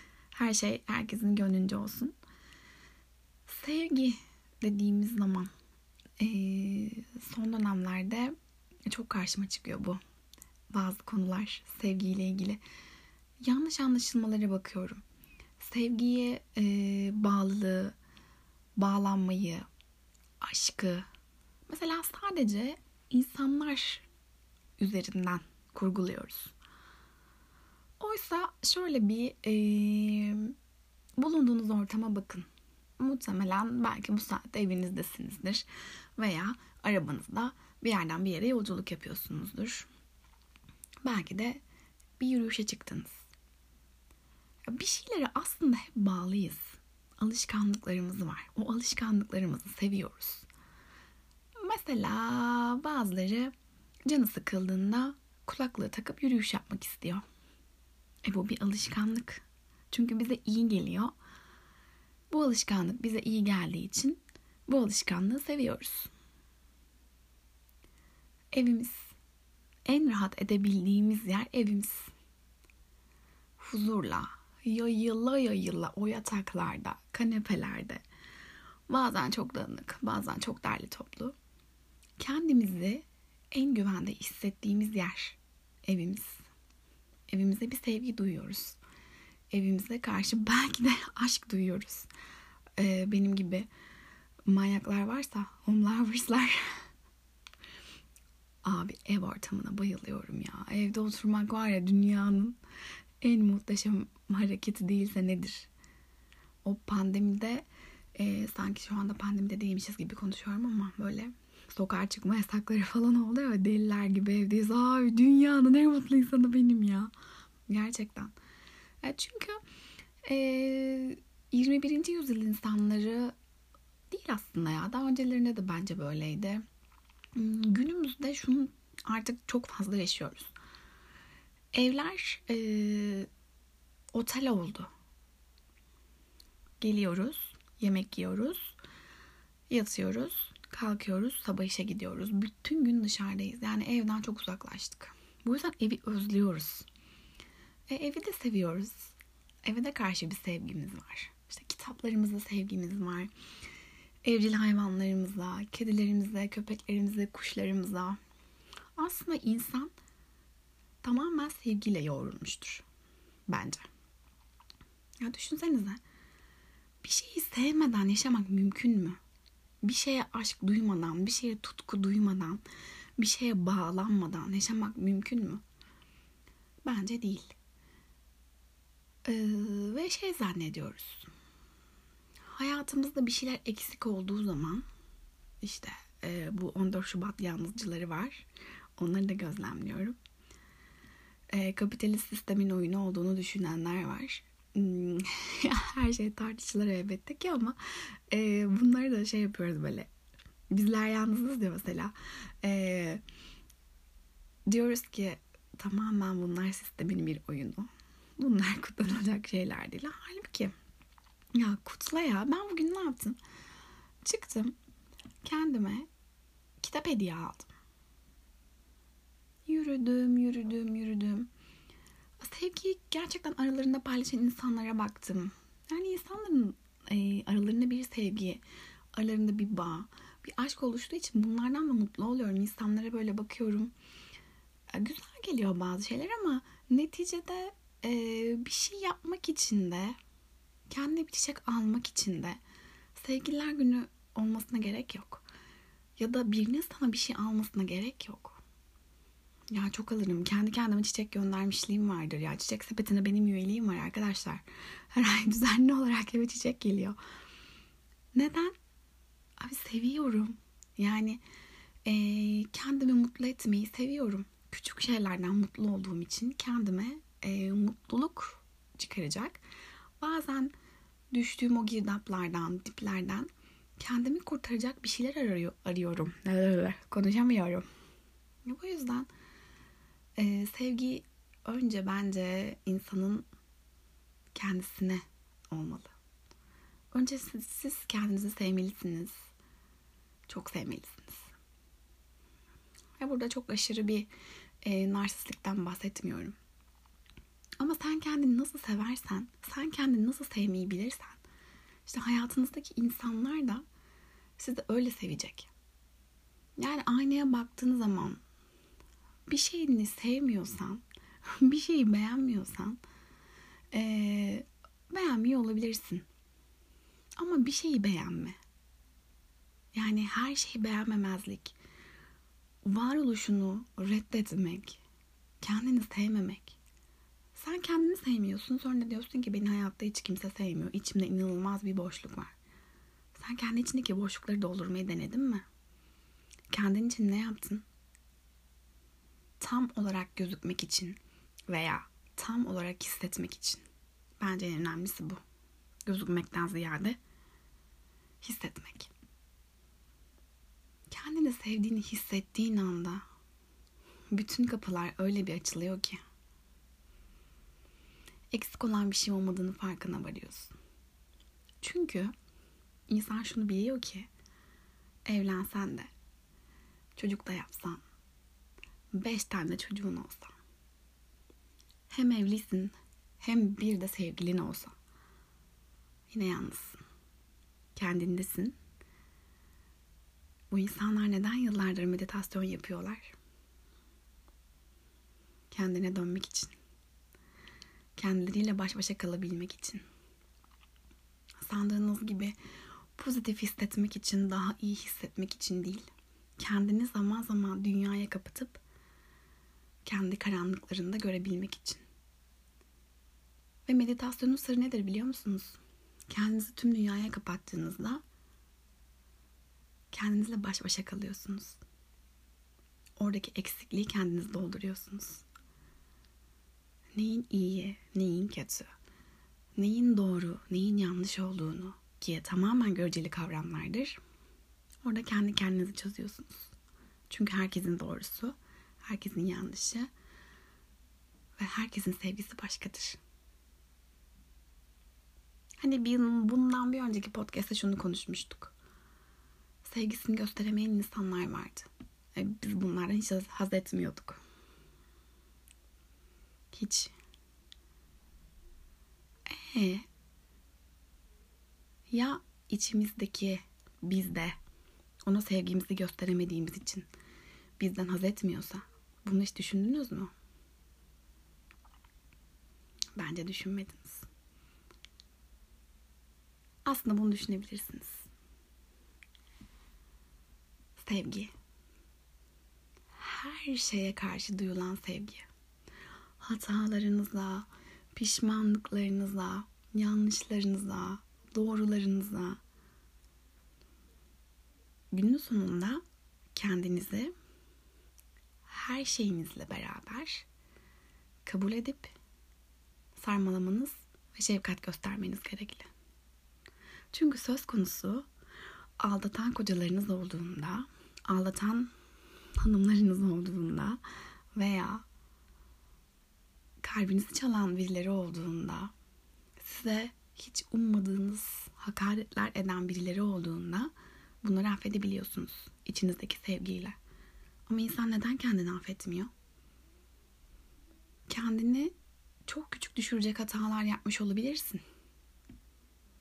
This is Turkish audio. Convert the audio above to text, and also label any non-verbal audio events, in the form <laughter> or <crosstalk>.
Her şey herkesin gönlünce olsun. Sevgi dediğimiz zaman e, son dönemlerde çok karşıma çıkıyor bu. Bazı konular sevgiyle ilgili. Yanlış anlaşılmalara bakıyorum. Sevgiye e, bağlılığı, bağlanmayı, aşkı mesela sadece insanlar üzerinden kurguluyoruz. Oysa şöyle bir e, bulunduğunuz ortama bakın. Muhtemelen belki bu saatte evinizdesinizdir veya arabanızda bir yerden bir yere yolculuk yapıyorsunuzdur. Belki de bir yürüyüşe çıktınız. Bir şeylere aslında hep bağlıyız. Alışkanlıklarımız var. O alışkanlıklarımızı seviyoruz. Mesela bazıları canı sıkıldığında kulaklığı takıp yürüyüş yapmak istiyor. E bu bir alışkanlık. Çünkü bize iyi geliyor. Bu alışkanlık bize iyi geldiği için bu alışkanlığı seviyoruz. Evimiz. En rahat edebildiğimiz yer evimiz. Huzurla, yayıla yayıla o yataklarda, kanepelerde. Bazen çok dağınık, bazen çok derli toplu. Kendimizi en güvende hissettiğimiz yer evimiz. Evimize bir sevgi duyuyoruz. Evimize karşı <laughs> belki de aşk duyuyoruz. Ee, benim gibi manyaklar varsa, home lovers'lar. <laughs> Abi ev ortamına bayılıyorum ya. Evde oturmak var ya dünyanın en muhteşem hareketi değilse nedir? O pandemide e, sanki şu anda pandemide değilmişiz gibi konuşuyorum ama böyle sokağa çıkma yasakları falan oldu ya deliler gibi evdeyiz. Abi dünyanın en mutlu insanı benim ya. Gerçekten. E çünkü e, 21. yüzyıl insanları değil aslında ya. Daha öncelerinde de bence böyleydi. Hmm, günümüzde şunu artık çok fazla yaşıyoruz. Evler e, otel oldu. Geliyoruz, yemek yiyoruz, yatıyoruz, kalkıyoruz, sabah işe gidiyoruz. Bütün gün dışarıdayız. Yani evden çok uzaklaştık. Bu yüzden evi özlüyoruz. E, evi de seviyoruz. Eve de karşı bir sevgimiz var. İşte kitaplarımızla sevgimiz var. Evcil hayvanlarımıza, kedilerimize, köpeklerimize, kuşlarımıza. Aslında insan tamamen sevgiyle yoğrulmuştur. Bence. Ya düşünsenize. Bir şeyi sevmeden yaşamak mümkün mü? Bir şeye aşk duymadan, bir şeye tutku duymadan, bir şeye bağlanmadan yaşamak mümkün mü? Bence değil. Ee, ve şey zannediyoruz. Hayatımızda bir şeyler eksik olduğu zaman işte e, bu 14 Şubat yalnızcıları var. Onları da gözlemliyorum. E, kapitalist sistemin oyunu olduğunu düşünenler var. Hmm, <laughs> her şey tartışılır elbette ki ama e, bunları da şey yapıyoruz böyle. Bizler yalnızız diyor mesela. E, diyoruz ki tamamen bunlar sistemin bir oyunu. Bunlar <laughs> kutlanacak şeyler değil. Halbuki ya kutla ya. Ben bugün ne yaptım? Çıktım. Kendime kitap hediye aldım. Yürüdüm, yürüdüm, yürüdüm. Sevgiyi gerçekten aralarında paylaşan insanlara baktım. Yani insanların e, aralarında bir sevgi, aralarında bir bağ, bir aşk oluştuğu için bunlardan da mutlu oluyorum. İnsanlara böyle bakıyorum. Güzel geliyor bazı şeyler ama neticede e, bir şey yapmak için de kendine bir çiçek almak için de sevgililer günü olmasına gerek yok. Ya da birinin sana bir şey almasına gerek yok. Ya çok alırım. Kendi kendime çiçek göndermişliğim vardır. Ya çiçek sepetine benim üyeliğim var arkadaşlar. Her ay <laughs> düzenli olarak eve çiçek geliyor. Neden? Abi seviyorum. Yani e, kendimi mutlu etmeyi seviyorum. Küçük şeylerden mutlu olduğum için kendime e, mutluluk çıkaracak. Bazen düştüğüm o girdaplardan, diplerden kendimi kurtaracak bir şeyler arıyor, arıyorum. <laughs> Konuşamıyorum. Bu yüzden e, sevgi önce bence insanın kendisine olmalı. Önce siz, siz kendinizi sevmelisiniz. Çok sevmelisiniz. Ve burada çok aşırı bir e, narsistlikten bahsetmiyorum. Ama sen kendini nasıl seversen, sen kendini nasıl sevmeyi bilirsen, işte hayatınızdaki insanlar da sizi öyle sevecek. Yani aynaya baktığın zaman bir şeyini sevmiyorsan, <laughs> bir şeyi beğenmiyorsan ee, beğenmiyor olabilirsin. Ama bir şeyi beğenme. Yani her şeyi beğenmemezlik, varoluşunu reddetmek, kendini sevmemek. Sen kendini sevmiyorsun sonra diyorsun ki beni hayatta hiç kimse sevmiyor. İçimde inanılmaz bir boşluk var. Sen kendi içindeki boşlukları doldurmayı denedin mi? Kendin için ne yaptın? Tam olarak gözükmek için veya tam olarak hissetmek için. Bence en önemlisi bu. Gözükmekten ziyade hissetmek. Kendini sevdiğini hissettiğin anda bütün kapılar öyle bir açılıyor ki eksik olan bir şey olmadığını farkına varıyorsun. Çünkü insan şunu biliyor ki evlensen de çocuk da yapsan beş tane çocuğun olsa hem evlisin hem bir de sevgilin olsa yine yalnızsın. Kendindesin. Bu insanlar neden yıllardır meditasyon yapıyorlar? Kendine dönmek için kendileriyle baş başa kalabilmek için. Sandığınız gibi pozitif hissetmek için, daha iyi hissetmek için değil. Kendini zaman zaman dünyaya kapatıp kendi karanlıklarında görebilmek için. Ve meditasyonun sırrı nedir biliyor musunuz? Kendinizi tüm dünyaya kapattığınızda kendinizle baş başa kalıyorsunuz. Oradaki eksikliği kendiniz dolduruyorsunuz neyin iyi, neyin kötü, neyin doğru, neyin yanlış olduğunu ki tamamen göreceli kavramlardır. Orada kendi kendinizi çözüyorsunuz. Çünkü herkesin doğrusu, herkesin yanlışı ve herkesin sevgisi başkadır. Hani bir, bundan bir önceki podcast'ta şunu konuşmuştuk. Sevgisini gösteremeyen insanlar vardı. E, biz bunlardan hiç haz etmiyorduk. Hiç. Ee, ya içimizdeki bizde ona sevgimizi gösteremediğimiz için bizden haz etmiyorsa bunu hiç düşündünüz mü? Bence düşünmediniz. Aslında bunu düşünebilirsiniz. Sevgi. Her şeye karşı duyulan sevgi. Hatalarınıza, pişmanlıklarınıza, yanlışlarınıza, doğrularınıza. Günün sonunda kendinizi her şeyinizle beraber kabul edip sarmalamanız ve şefkat göstermeniz gerekli. Çünkü söz konusu aldatan kocalarınız olduğunda, aldatan hanımlarınız olduğunda veya kalbinizi çalan birileri olduğunda, size hiç ummadığınız hakaretler eden birileri olduğunda bunları affedebiliyorsunuz içinizdeki sevgiyle. Ama insan neden kendini affetmiyor? Kendini çok küçük düşürecek hatalar yapmış olabilirsin.